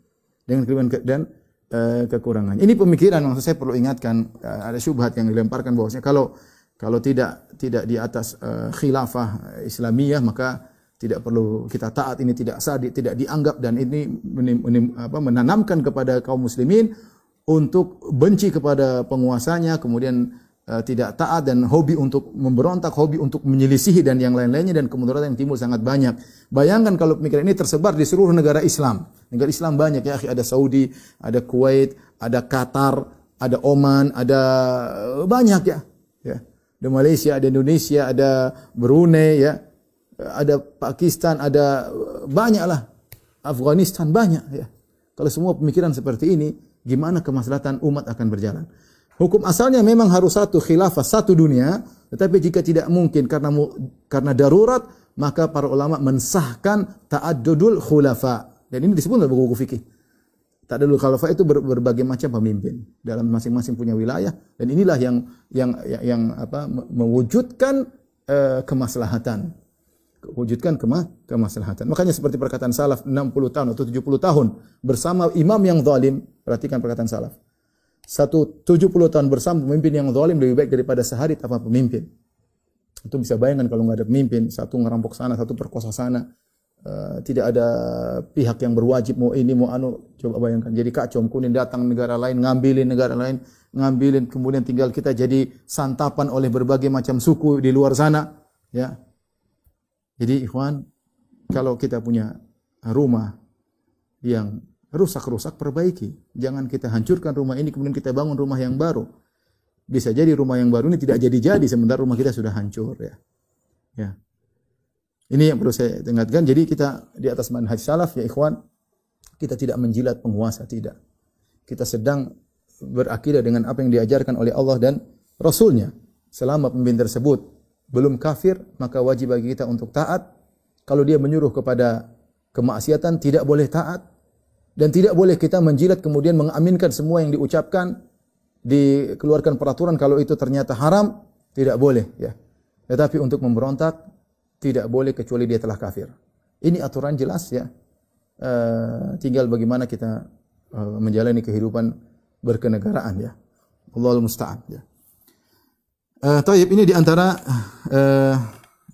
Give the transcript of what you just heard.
Dengan kelebihan ke, dan uh, kekurangannya. Ini pemikiran maksud saya perlu ingatkan uh, ada syubhat yang dilemparkan bahwasanya kalau kalau tidak tidak di atas uh, khilafah Islamiyah maka tidak perlu kita taat ini tidak sah tidak dianggap dan ini menim, menim, apa, menanamkan kepada kaum muslimin untuk benci kepada penguasanya kemudian tidak taat dan hobi untuk memberontak, hobi untuk menyelisihi dan yang lain-lainnya dan kemudaratan yang timbul sangat banyak. Bayangkan kalau pemikiran ini tersebar di seluruh negara Islam. Negara Islam banyak ya, ada Saudi, ada Kuwait, ada Qatar, ada Oman, ada eh, banyak ya. Ya. Ada Malaysia, ada Indonesia, ada Brunei ya. Ada Pakistan, ada eh, banyak lah. Afghanistan banyak ya. Kalau semua pemikiran seperti ini, gimana kemaslahatan umat akan berjalan? Hukum asalnya memang harus satu khilafah, satu dunia, tetapi jika tidak mungkin karena karena darurat, maka para ulama mensahkan ta'addudul khulafa. Dan ini disebut dalam buku-buku fikih. Ta'addudul khulafa itu ber, berbagai macam pemimpin dalam masing-masing punya wilayah dan inilah yang yang yang, yang apa mewujudkan uh, kemaslahatan. Wujudkan kema, kemaslahatan. Makanya seperti perkataan salaf 60 tahun atau 70 tahun bersama imam yang zalim, perhatikan perkataan salaf satu tujuh puluh tahun bersama pemimpin yang zalim lebih baik daripada sehari tanpa pemimpin. Itu bisa bayangkan kalau nggak ada pemimpin, satu ngerampok sana, satu perkosa sana, uh, tidak ada pihak yang berwajib mau ini mau anu, coba bayangkan. Jadi kacau, kemudian datang negara lain, ngambilin negara lain, ngambilin, kemudian tinggal kita jadi santapan oleh berbagai macam suku di luar sana, ya. Jadi ikhwan, kalau kita punya rumah yang rusak-rusak perbaiki. Jangan kita hancurkan rumah ini kemudian kita bangun rumah yang baru. Bisa jadi rumah yang baru ini tidak jadi-jadi sementara rumah kita sudah hancur ya. Ya. Ini yang perlu saya ingatkan. Jadi kita di atas manhaj salaf ya ikhwan, kita tidak menjilat penguasa tidak. Kita sedang berakidah dengan apa yang diajarkan oleh Allah dan Rasulnya. Selama pemimpin tersebut belum kafir, maka wajib bagi kita untuk taat. Kalau dia menyuruh kepada kemaksiatan, tidak boleh taat. Dan tidak boleh kita menjilat kemudian mengaminkan semua yang diucapkan, dikeluarkan peraturan kalau itu ternyata haram, tidak boleh ya. Tetapi untuk memberontak tidak boleh kecuali dia telah kafir. Ini aturan jelas ya. Uh, tinggal bagaimana kita uh, menjalani kehidupan berkenegaraan ya. Allahul musta'an ya. Uh, taib ini di antara uh,